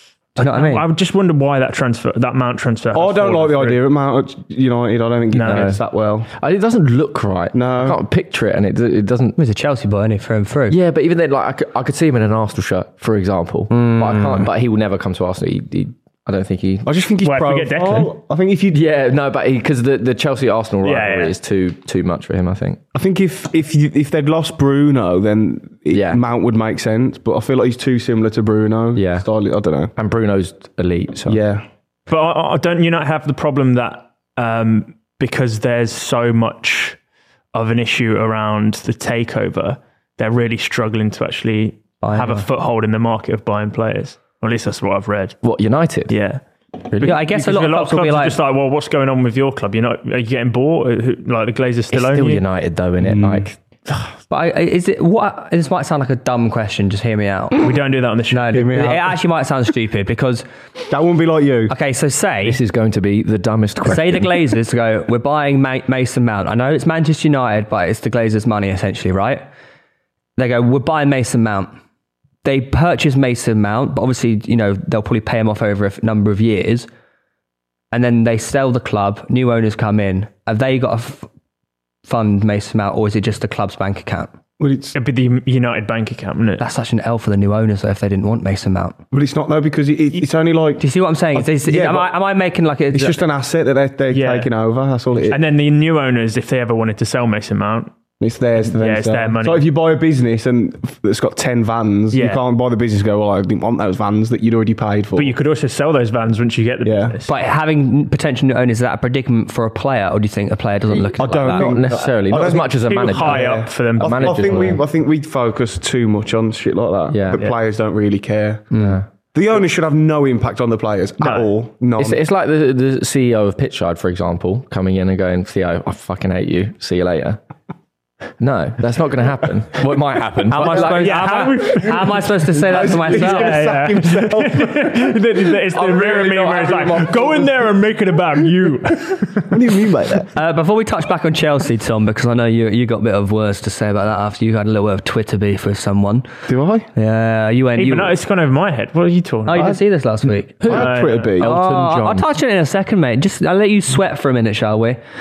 Do you know what I mean? I would just wonder why that transfer, that Mount transfer. has I fallen don't like the through. idea of Mount at United. I don't think he No. gets that well. Uh, It doesn't look right. No. I can't picture it, and it, it doesn't. He was a Chelsea boy, and he through and through. Yeah, but even then, like I could, I could see him in an Arsenal shirt, for example. But I can't. But he will never come to Arsenal. He, he, I don't think he. I just think he's Well, if we pro. get Declan. I think if you, Yeah, no, but because the, the Chelsea Arsenal Yeah, rivalry yeah. is too too much for him. I think. I think if if you, if they'd lost Bruno, then it- Yeah. Mount would make sense. But I feel like he's too similar to Bruno. Yeah. Style- I don't know. And Bruno's elite. So. Yeah, But I, I don't you not have the problem that um, because there's so much of an issue around the takeover, they're really struggling to actually have a foothold in the market of buying players. Or at least that's what I've read. What United? Yeah. Yeah, I guess a Because lot, of clubs will be are like, just like, well, what's going on with your club? You're not, are you getting bought? Who- Like the Glazers still It's own still you? Mm. United though, in it. Like But I, I- is it what? This might sound like a dumb question. Just hear me out. We don't do that on the show. No, me it out. actually might sound stupid because That wouldn't be like you. okay, so say This is going to be the dumbest question. say the Glazers go. We're buying Ma- Mason Mount. I know it's Manchester United, but it's the Glazers' money essentially, right? They go. We're buying Mason Mount. They purchase Mason Mount, but obviously, you know, they'll probably pay him off over a f- number of years, and then they sell the club. New owners come in. Have they got to f- fund Mason Mount, or is it just the club's bank account? Well, it's It'd be the United bank account, wouldn't it? That's such an L for the new owners, though, if they didn't want Mason Mount. Do but it's not though because it, it, it's only like you see what I'm saying? Is this- Uh, yeah, am, I, but- am I making like a, it's just an asset that they're, they're Yeah. taking over. That's all it is. And then the new owners, if they ever wanted to sell Mason Mount, It's theirs. To them Yeah, it's sell. their money. So if you buy a business and f- it's got ten vans, you Yeah. can't buy the business. and Go well, I didn't want those vans that you'd already paid for. but you could also sell those vans once you get the Yeah. business. but having potential new owners is that a predicament for a player, or do you think a player doesn't look? at I it don't like that? think- not necessarily, I not don't as think much as a Too manager. high up for them. I, th- I manager's think we, money. I think we focus too much on shit like that. Yeah. but Yeah. players don't really care. Yeah. The owners should have no impact on the players at No. all. None. It's, it's like the, the CEO of Pitchard, for example, coming in and going, Theo, I fucking hate you. See you later. No, that's not going to happen. Well, it might happen. How am, but I like- supposed, how, yeah, how am I, we- how am I supposed to say that to He's myself? gonna sack himself. it's the I'm rear really me not where it's having like, my- go in there and make it about you. what do you mean by that? Uh, before we touch back on Chelsea, Tom, because I know you you got a bit of words to say about that after you had a little bit of Twitter beef with someone. Do I? Yeah, you went. You, Even though it's gone over my head. What are you talking oh, you about? didn't see this last week. I had No, Twitter no. beef. Elton Oh, I'll John. touch on it in a second, mate. Just I'll let you sweat for a minute, shall we? I